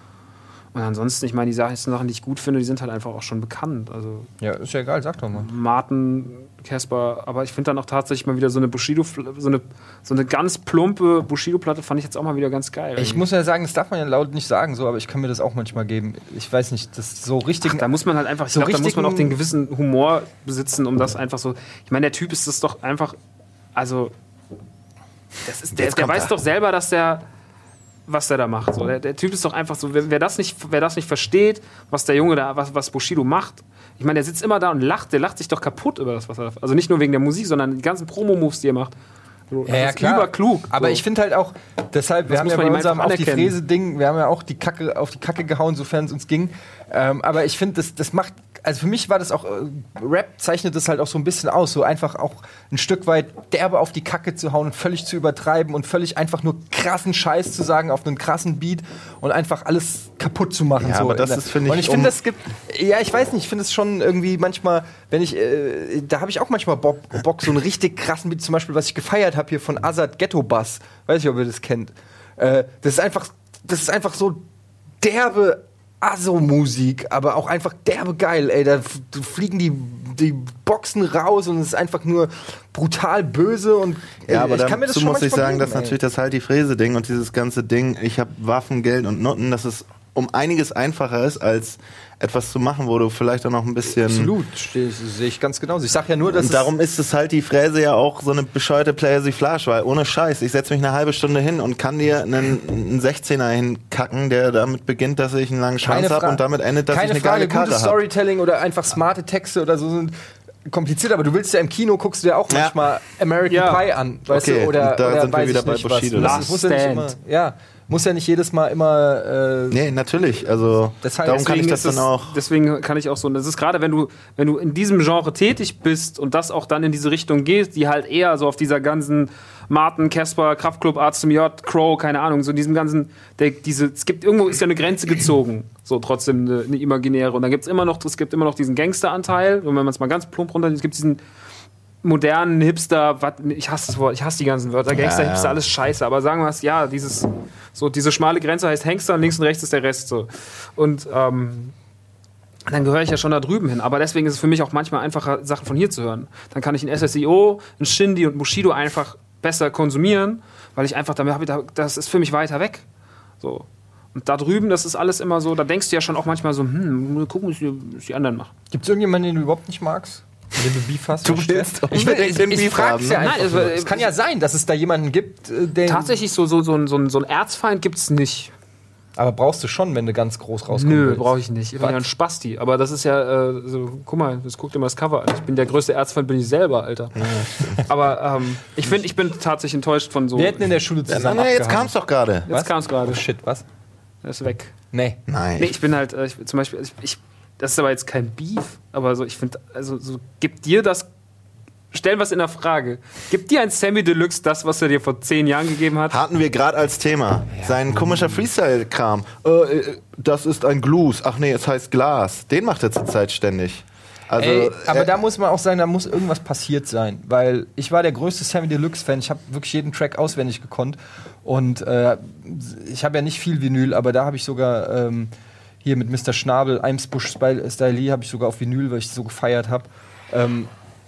Und ansonsten, ich meine, die Sachen, die ich gut finde, die sind halt einfach auch schon bekannt. Also Ja, ist ja egal, sag doch mal. Martin, Casper, aber ich finde dann auch tatsächlich mal wieder so eine Bushido, so eine, so eine ganz plumpe Bushido-Platte fand ich jetzt auch mal wieder ganz geil. Ich muss ja sagen, das darf man ja laut nicht sagen, so, aber ich kann mir das auch manchmal geben. Ich weiß nicht, das ist so richtig. Da muss man halt einfach, ich So glaube, da muss man auch den gewissen Humor besitzen, um das einfach so. Ich meine, der Typ ist das doch einfach, also das ist, der, der weiß er. doch selber, dass der was der da macht. So, der, der Typ ist doch einfach so, wer, wer, das nicht, wer das nicht versteht, was der Junge da, was, was Bushido macht. Ich meine, der sitzt immer da und lacht, der lacht sich doch kaputt über das, was er Also nicht nur wegen der Musik, sondern die ganzen Promo-Moves, die er macht. So, das ist überklug. Aber so. ich finde halt auch, deshalb, wir Das haben muss ja bei unserem Auf die. Fräse-Ding, wir haben ja auch die Kacke auf die Kacke gehauen, sofern es uns ging. Ähm, aber ich finde, das, das macht also für mich war das auch, äh, Rap zeichnet das halt auch so ein bisschen aus, so einfach auch ein Stück weit derbe auf die Kacke zu hauen und völlig zu übertreiben und völlig einfach nur krassen Scheiß zu sagen auf einen krassen Beat und einfach alles kaputt zu machen. Ja, so aber das ist, finde ich, Und ich um- finde, das gibt, ja, ich weiß nicht, ich finde es schon irgendwie manchmal, wenn ich, äh, da habe ich auch manchmal Bock, Bock, so einen richtig krassen Beat, zum Beispiel, was ich gefeiert habe hier von Azad Ghetto Bass, weiß ich, ob ihr das kennt. Äh, das ist einfach, das ist einfach so derbe Asso-Musik, aber auch einfach derbe geil, ey. Da fliegen die, die Boxen raus und es ist einfach nur brutal böse und Ja, äh, aber ich kann mir das dazu schon muss ich sagen, dass ey. natürlich das halt die Fräse-Ding und dieses ganze Ding, ich habe Waffen, Geld und Nutten, dass es um einiges einfacher ist, als etwas zu machen, wo du vielleicht auch noch ein bisschen. Absolut, sehe ich ganz genauso. Ich sag ja nur, dass Und darum ist es halt die Fräse ja auch so eine bescheuerte Persiflage, weil ohne Scheiß, ich setze mich eine halbe Stunde hin und kann dir einen, einen 16er hinkacken, der damit beginnt, dass ich einen langen Schwanz habe und damit endet, dass keine ich eine Frage, geile Karre gutes habe. Storytelling oder einfach smarte Texte oder so sind kompliziert, aber du willst ja im Kino guckst du ja auch Ja. manchmal American Ja. Pie an, weißt Okay, du, oder, da oder sind wir wieder bei Bushido. was. Last Das muss ja immer, Stand. ja, muss ja nicht jedes Mal immer äh, Nee, natürlich. Also Deshalb- darum kann ich Deswegen das dann es- auch. Deswegen kann ich auch so. Das ist gerade, wenn du, wenn du in diesem Genre tätig bist und das auch dann in diese Richtung gehst, die halt eher so auf dieser ganzen Martin, Casper, Kraftclub, Arzt zum J, Crow, keine Ahnung, so in diesem ganzen, der, diese, es gibt irgendwo ist ja eine Grenze gezogen, so trotzdem eine, eine imaginäre. Und dann gibt es immer noch, es gibt immer noch diesen Gangsteranteil, und wenn man es mal ganz plump runter, es gibt diesen modernen Hipster, wat, ich hasse das Wort, ich hasse die ganzen Wörter, Gangster, Ja, ja. Hipster, alles scheiße, aber sagen wir es, ja, dieses, so diese schmale Grenze heißt Hengster und links und rechts ist der Rest so. Und ähm, dann gehöre ich ja schon da drüben hin. Aber deswegen ist es für mich auch manchmal einfacher, Sachen von hier zu hören. Dann kann ich ein SSIO, ein Shindy und Bushido einfach besser konsumieren, weil ich einfach damit habe, da- das ist für mich weiter weg. So. Und da drüben, das ist alles immer so, da denkst du ja schon auch manchmal so, hm, mal gucken, was die, was die anderen machen. Gibt es irgendjemanden, den du überhaupt nicht magst? Dem du Beef hast? Du willst ich, will- ich, den ich Beef frag's haben, ja ne? einfach. Nein, es- kann ja sein, dass es da jemanden gibt, äh, den. Tatsächlich so, so, so, ein- so, ein- so ein Erzfeind gibt es nicht. Aber brauchst du schon, wenn du ganz groß rauskommen Nö, brauche ich nicht. Ich bin ja ein Spasti. Aber das ist ja, äh, so, guck mal, das guck dir mal das Cover an. Ich bin der größte Erzfeind, bin ich selber, Alter. aber ähm, ich finde, ich bin tatsächlich enttäuscht von so. Wir hätten in der Schule Ja, zusammen. nein, jetzt abgehangen. kam es doch gerade. Jetzt kam es gerade. Oh shit, was? Er ist weg. Nee. Nein. Nee, ich bin halt, äh, ich, zum Beispiel, ich, ich, das ist aber jetzt kein Beef, aber so, ich finde, also so, gibt dir das, stellen wir es in der Frage, gibt dir ein Sammy Deluxe das, was er dir vor zehn Jahren gegeben hat? Hatten wir gerade als Thema. Sein komischer Freestyle-Kram. Äh, äh, das ist ein Glues. Ach nee, es heißt Glas. Den macht er zurzeit ständig. Also, Ey, aber äh, da muss man auch sagen, da muss irgendwas passiert sein. Weil ich war der größte Sammy Deluxe-Fan. Ich habe wirklich jeden Track auswendig gekonnt. Und äh, ich habe ja nicht viel Vinyl, aber da habe ich sogar ähm, hier mit Mr. Schnabel, Eimsbusch Stylee, habe ich sogar auf Vinyl, weil ich so gefeiert habe. Ähm,